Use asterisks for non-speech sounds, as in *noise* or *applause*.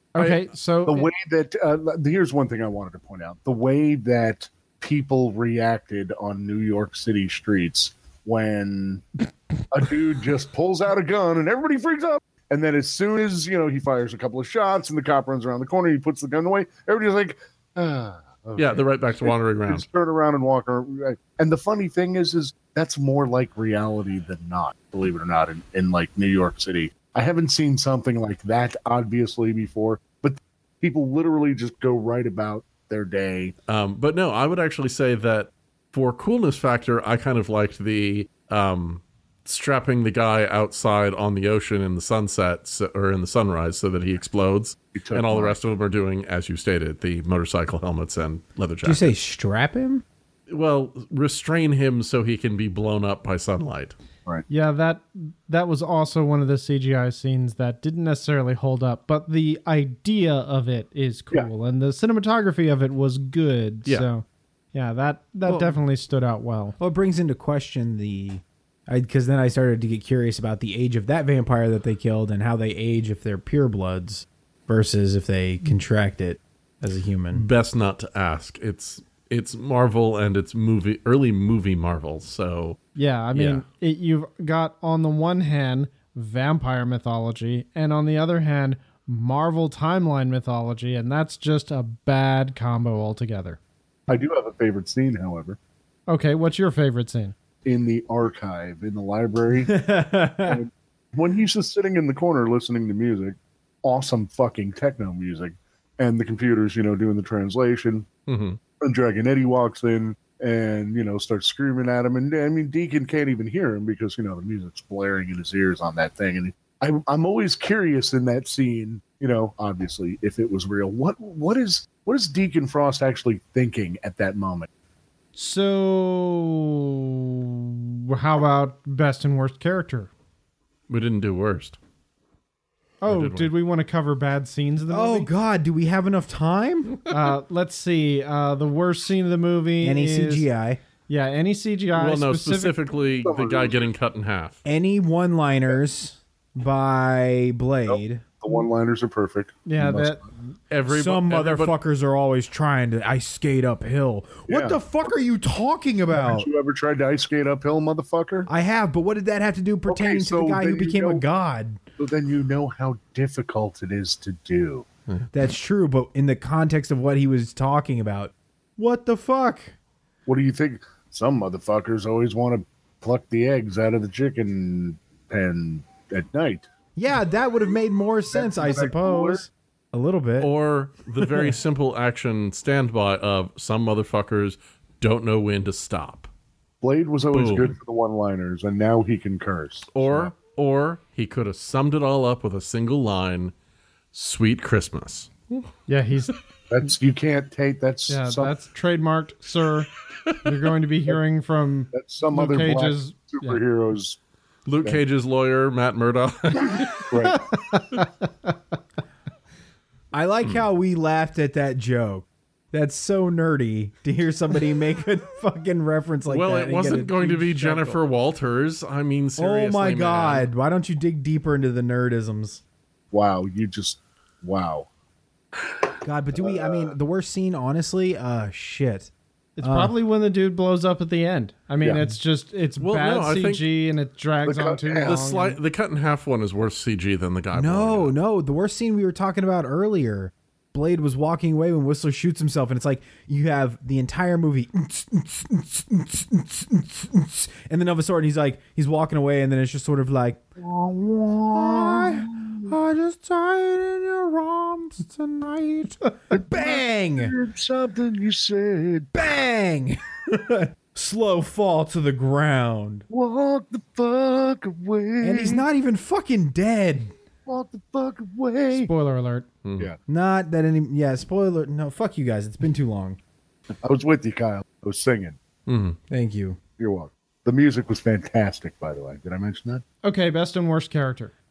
Okay, so The way that uh, here's one thing I wanted to point out: the way that people reacted on New York City streets when a dude just pulls out a gun and everybody freaks out. And then as soon as you know he fires a couple of shots and the cop runs around the corner, he puts the gun away. Everybody's like, ah, okay. Yeah, they're right back to wandering around. Just turn around and walk around. And the funny thing is, is that's more like reality than not. Believe it or not, in, in like New York City, I haven't seen something like that obviously before. But people literally just go right about their day. Um, but no, I would actually say that for coolness factor, I kind of liked the um, strapping the guy outside on the ocean in the sunset so, or in the sunrise so that he explodes. You took And all the mine. rest of them are doing, as you stated, the motorcycle helmets and leather Did you jackets. say strap him? well, restrain him so he can be blown up by sunlight. Yeah, that that was also one of the CGI scenes that didn't necessarily hold up, but the idea of it is cool, and the cinematography of it was good. Yeah. So, yeah, that that Well- definitely stood out well. Well, it brings into question the. Because then I started to get curious about the age of that vampire that they killed and how they age if they're purebloods versus if they contract it as a human. Best not to ask. It's it's Marvel and it's movie early movie Marvel. So Yeah, I mean, It, you've got on the one hand vampire mythology, and on the other hand Marvel timeline mythology, and that's just a bad combo altogether. I do have a favorite scene, however, Okay, what's your favorite scene? in the archive in the library And when he's just sitting in the corner listening to music, awesome fucking techno music, and the computers, you know, doing the translation. mhm. and Dragon Eddie walks in and you know starts screaming at him, and I mean Deacon can't even hear him because you know the music's blaring in his ears on that thing. And I, I'm always curious in that scene, you know, obviously if it was real, what what is what is Deacon Frost actually thinking at that moment? So, how about best and worst character? we didn't do worst. Oh, did we? did, we want to cover bad scenes of the Oh, movie? God, do we have enough time? uh, let's see. Uh, the worst scene of the movie. *laughs* Any is- CGI, Yeah, any CGI. well, no, specific. specifically the guy getting cut in half. any one liners by Blade. The one-liners are perfect. Yeah, Must- that Every Some everybody- motherfuckers are always trying to ice skate uphill. Yeah. What the fuck are you talking about? You ever tried to ice skate uphill, motherfucker? I have, but what did that have to do pertaining so to the guy then who you became a know- god? So then you know how difficult it is to do. That's true, but in the context of what he was talking about, what the fuck? What do you think? Some motherfuckers always want to pluck the eggs out of the chicken pen at night. Yeah, that would have made more sense, I not that suppose. A little bit. or the very simple action standby of some motherfuckers don't know when to stop. Blade was always Boom. good for the one-liners, and now he can curse. Or or he could have summed it all up with a single line, "Sweet Christmas." yeah, he's That's you can't take. That's yeah, *laughs* some, that's, that's trademarked, sir. You're going to be hearing from some Luke other Cage's- black yeah. superheroes. Luke Cage's lawyer, Matt Murdock. *laughs* Right? I like Hmm. how we laughed at that joke. That's so nerdy to hear *laughs* somebody make a fucking reference like well, that. it and get a wasn't going to huge be chuckle. Jennifer Walters. I mean, seriously. Oh my man. god, why don't you dig deeper into the nerdisms? wow, you just wow. God, but do we I mean the worst scene honestly, uh shit. It's probably when the dude blows up at the end. I mean, Uh. Yeah. it's just it's Well, bad no, I think- CG and it drags The on cut- too the long. The slight, the cut in half one is worse CG than the guy. blowing No, it. no, the worst scene we were talking about earlier. Blade was walking away when Whistler shoots himself, and it's like you have the entire movie, and then of a sudden he's like he's walking away, and then it's just sort of like, I, I just died in your arms tonight. *laughs* bang, Something you said. bang, *laughs* slow fall to the ground, Walk the fuck away. and he's not even fucking dead. walk the fuck away. Spoiler alert. Not that any, yeah. Spoiler, no, fuck you guys. It's been too long. I was with you, Kyle. I was singing. Thank you. You're welcome. The music was fantastic, by the way. Did I mention that? Okay, best and worst character.